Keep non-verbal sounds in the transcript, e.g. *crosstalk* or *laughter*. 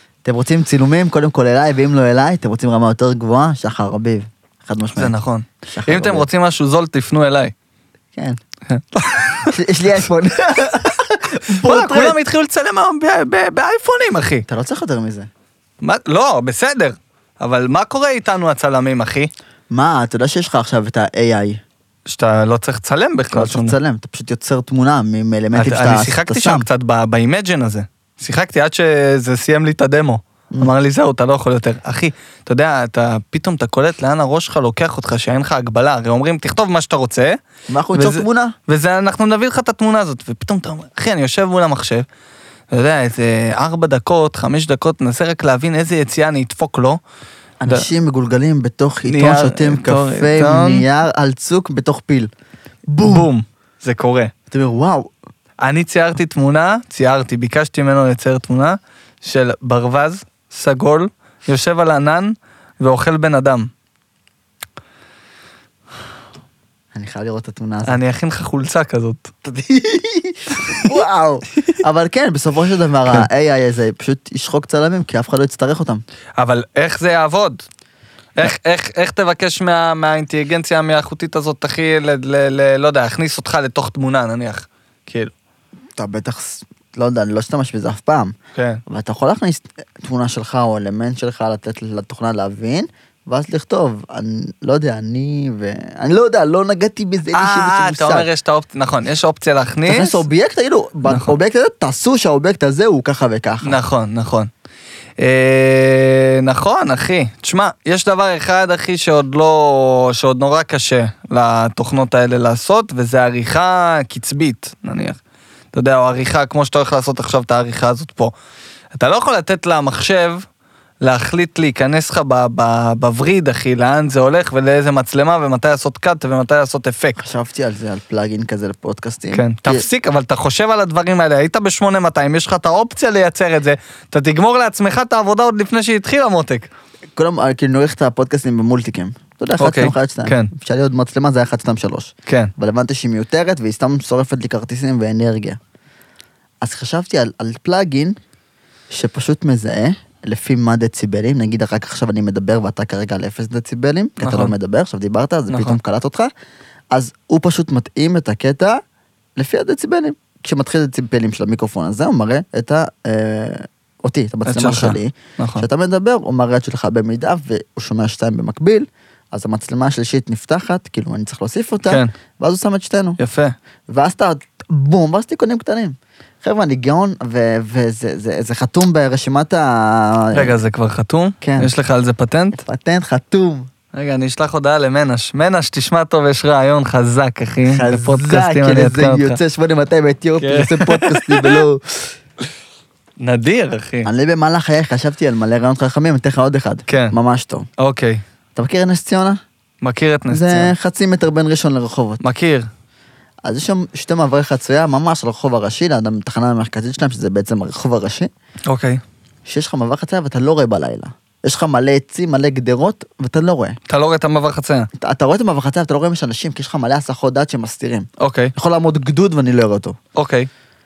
אתם רוצים צילומים? קודם כל אליי, ואם לא אליי, אתם רוצים רמה יותר גבוהה? שחר ארביב. חד משמעית. זה נכון. אה, שחר אם אתם ארביב. רוצים משהו זול, תפנו *laughs* אליי. כן. יש לי- יש לי *laughs* אייפון. וואלה, כולם התחילו לצלם היום ב- ב- באייפונים, אחי. אתה לא צריך יותר מזה. מה- לא, בסדר. אבל מה קורה איתנו הצלמים, אחי? מה, אתה יודע שיש לך עכשיו את ה-AI. שאתה לא צריך לצלם בכלל. לא צריך שום- לצלם, אתה פשוט יוצר תמונה מ- מאלמנטים אתה- שאתה אני שאתה שיחקתי שם. שם קצת ב- באימג'ן הזה. שיחקתי עד שזה סיים לי את הדמו. Mm. אמר לי זהו, אתה לא יכול יותר. אחי, אתה יודע, אתה פתאום אתה קולט לאן הראש שלך לוקח אותך, שאין לך הגבלה. הרי אומרים, תכתוב מה שאתה רוצה, ואנחנו ניצור וזה- תמונה. וזה, אנחנו נביא לך את התמונה הזאת. ופתאום אתה אומר, אחי, אני יושב מול המחשב, אתה יודע, איזה ארבע דקות, חמש דקות, מנסה רק להבין איזה יציאה אני אדפוק לו. אנשים מגולגלים בתוך עיתון, נייר, שותים עיתון, קפה, עיתון. נייר על צוק בתוך פיל. בום. בום. זה קורה. אתה אומר, וואו, אני ציירתי תמונה, ציירתי, ביקשתי ממנו לצייר תמונה של ברווז סגול, יושב על ענן ואוכל בן אדם. אני חייב לראות את התמונה *laughs* הזאת. אני אכין לך חולצה *laughs* כזאת. *laughs* וואו. אבל כן, בסופו של דבר ה-AI הזה פשוט ישחוק צלמים, כי אף אחד לא יצטרך אותם. אבל איך זה יעבוד? איך, איך, איך תבקש מה, מהאינטליגנציה המלאכותית הזאת, אחי, ל, ל, ל, לא יודע, להכניס אותך לתוך תמונה, נניח. כן. כאילו. אתה בטח, ס- לא יודע, אני לא אשתמש בזה אף פעם. כן. אבל אתה יכול להכניס תמונה שלך או אלמנט שלך, לתת לתוכנה להבין, ואז לכתוב, אני לא יודע, אני ו... אני לא יודע, לא נגעתי בזה, אין לי אה, שיבוש אתה אומר יש את האופציה, נכון, יש אופציה תכניס להכניס. אובייקט, תגידו, באובייקט הזה, תעשו שהאובייקט הזה הוא ככה וככה. נכון, נכון. אה, נכון, אחי. תשמע, יש דבר אחד, אחי, שעוד לא... שעוד נורא קשה לתוכנות האלה לעשות, וזה עריכה קצבית, נניח. אתה יודע, או עריכה, כמו שאתה הולך לעשות עכשיו את העריכה הזאת פה. אתה לא יכול לתת למחשב להחליט להיכנס לך ב- ב- בווריד, אחי, לאן זה הולך ולאיזה מצלמה, ומתי לעשות קאט ומתי לעשות אפקט. חשבתי על זה, על פלאגין כזה לפודקאסטים. כן, כי- תפסיק, אבל אתה חושב על הדברים האלה, היית ב-8200, יש לך את האופציה לייצר את זה, אתה תגמור לעצמך את העבודה עוד לפני שהיא התחילה מותק. כולם, אה, כאילו, נוריך את הפודקאסטים במולטיקים. אתה יודע, 1, אוקיי, 2, 1, 2. כן. אפשר להיות מצלמה, זה היה 1, 2, 3. כן. אבל הבנתי שהיא מיותרת, והיא סתם שורפת לי כרטיסים ואנרגיה. אז חשבתי על, על פלאגין שפשוט מזהה לפי מה דציבלים, נגיד רק עכשיו אני מדבר ואתה כרגע על 0 דציבלים, כי אתה נכון. לא מדבר, עכשיו דיברת, אז זה נכון. פתאום קלט אותך, אז הוא פשוט מתאים את הקטע לפי הדציבלים. כשמתחיל דציבלים של המיקרופון הזה, הוא מראה את ה... אה, אותי, את המצלמה שלך. שלי. נכון. כשאתה מדבר, הוא מראה את שלך במידה, והוא שומע שתיים במקביל, אז המצלמה השלישית נפתחת, כאילו אני צריך להוסיף אותה, כן. ואז הוא שם את שתינו. יפה. ואז אתה, בום, ואז תיקונים קטנים. חבר'ה, אני גאון, ו- וזה זה- זה חתום ברשימת ה... רגע, זה כבר חתום? כן. יש לך על זה פטנט? פטנט חתום. רגע, אני אשלח הודעה למנש. מנש, תשמע טוב, יש רעיון חזק, אחי. חזק, לפודקאסטים, כן, אני איזה אעדכן אותך. יוצא 8200 כן. אתיופי, עושה *laughs* פודקאסטים ולא... נדיר, אחי. אני במהלך חיי חשבתי על מלא רעיונות חכמים, אני אתן לך עוד אחד. כן. ממש טוב. אוקיי, אתה מכיר את נס ציונה? מכיר את נס זה ציונה. חצי מטר בין ראשון לרחובות. מכיר. אז יש שם שתי מעברי חצייה ממש על הרחוב הראשי, ליד התחנה המרכזית שלהם, שזה בעצם הרחוב הראשי, אוקיי. שיש לך מעבר חצייה ואתה לא רואה בלילה. יש לך מלא עצים, מלא גדרות, ואתה לא רואה. אתה לא רואה את המעבר חצייה. אתה, אתה רואה את המעבר חצייה ואתה לא רואה אם יש אנשים, כי יש לך מלא הסחות דעת שמסתירים. אוקיי, יכול לעמוד גדוד ואני לא אראה אותו. אוקיי.